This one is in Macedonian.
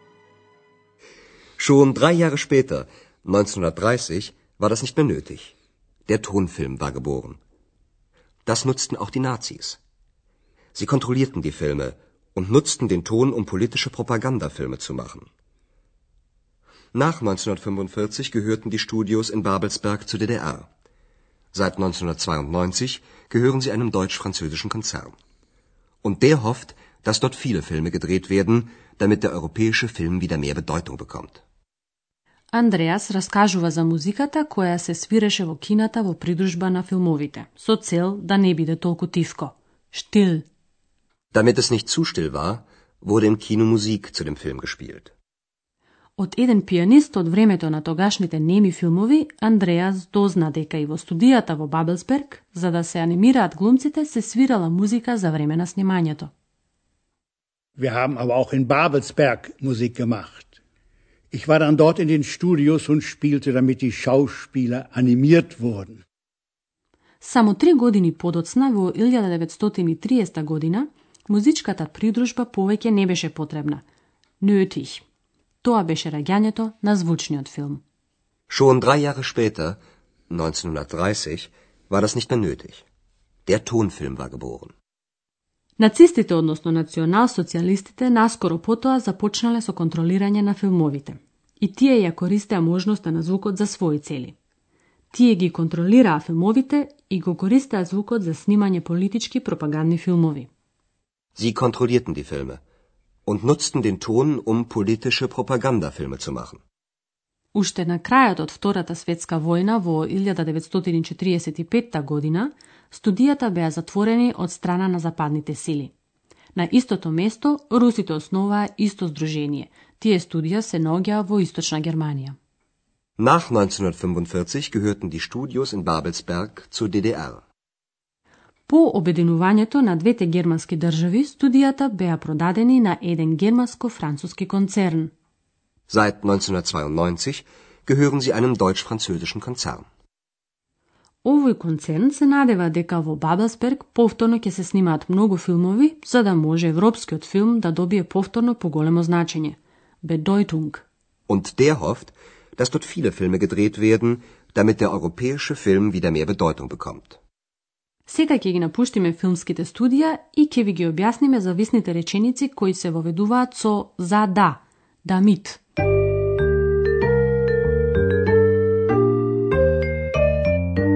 Schon drei Jahre später, 1930, war das nicht mehr nötig. Der Tonfilm war geboren. Das nutzten auch die Nazis. Sie kontrollierten die Filme und nutzten den Ton, um politische Propagandafilme zu machen. Nach 1945 gehörten die Studios in Babelsberg zur DDR. Seit 1992 gehören sie einem deutsch-französischen Konzern. Und der hofft, dass dort viele Filme gedreht werden, damit der europäische Film wieder mehr Bedeutung bekommt. Андреас раскажува за музиката која се свиреше во кината во придужба на филмовите, со цел да не биде толку тивко. Штил. Damit es nicht zu still war, wurde im Kino Musik zu dem Film gespielt. Од еден пианист од времето на тогашните неми филмови, Андреас дозна дека и во студијата во Бабелсберг, за да се анимираат глумците, се свирала музика за време на снимањето. Wir haben aber auch in Babelsberg Musik gemacht. Ich war dann dort in den Studios und spielte, damit die Schauspieler animiert wurden. Само три години подоцна, во 1930 година, музичката придружба повеќе не беше потребна. Nötig. Тоа беше раѓањето на звучниот филм. Schon drei Jahre später, 1930, war das nicht mehr nötig. Der Tonfilm war geboren. Нацистите, односно национал-социјалистите, наскоро потоа започнале со контролирање на филмовите. И тие ја користеа можноста на звукот за своји цели. Тие ги контролираа филмовите и го користеа звукот за снимање политички пропагандни филмови. Sie kontrollierten die Filme und nutzten den Ton, um politische Propagandafilme zu machen. Уште на крајот од Втората светска војна во 1945 година, студијата беа затворени од страна на западните сили. На истото место, русите основаа исто здружение. Тие студија се наоѓаа во Источна Германија. Nach 1945 gehörten die Studios in Babelsberg zur DDR. По обединувањето на двете германски држави, студијата беа продадени на еден германско-француски концерн. Seit 1992 gehören sie einem deutsch-französischen Konzern. Овој концерн се надева дека во Бабелсберг повторно ќе се снимаат многу филмови, за да може европскиот филм да добие повторно поголемо значење. Bedeutung. Und der hofft, dass dort viele Filme gedreht werden, damit der europäische Film wieder mehr Bedeutung bekommt. Сега ќе ги напуштиме филмските студија и ќе ви ги објасниме зависните реченици кои се воведуваат со за да, да мит.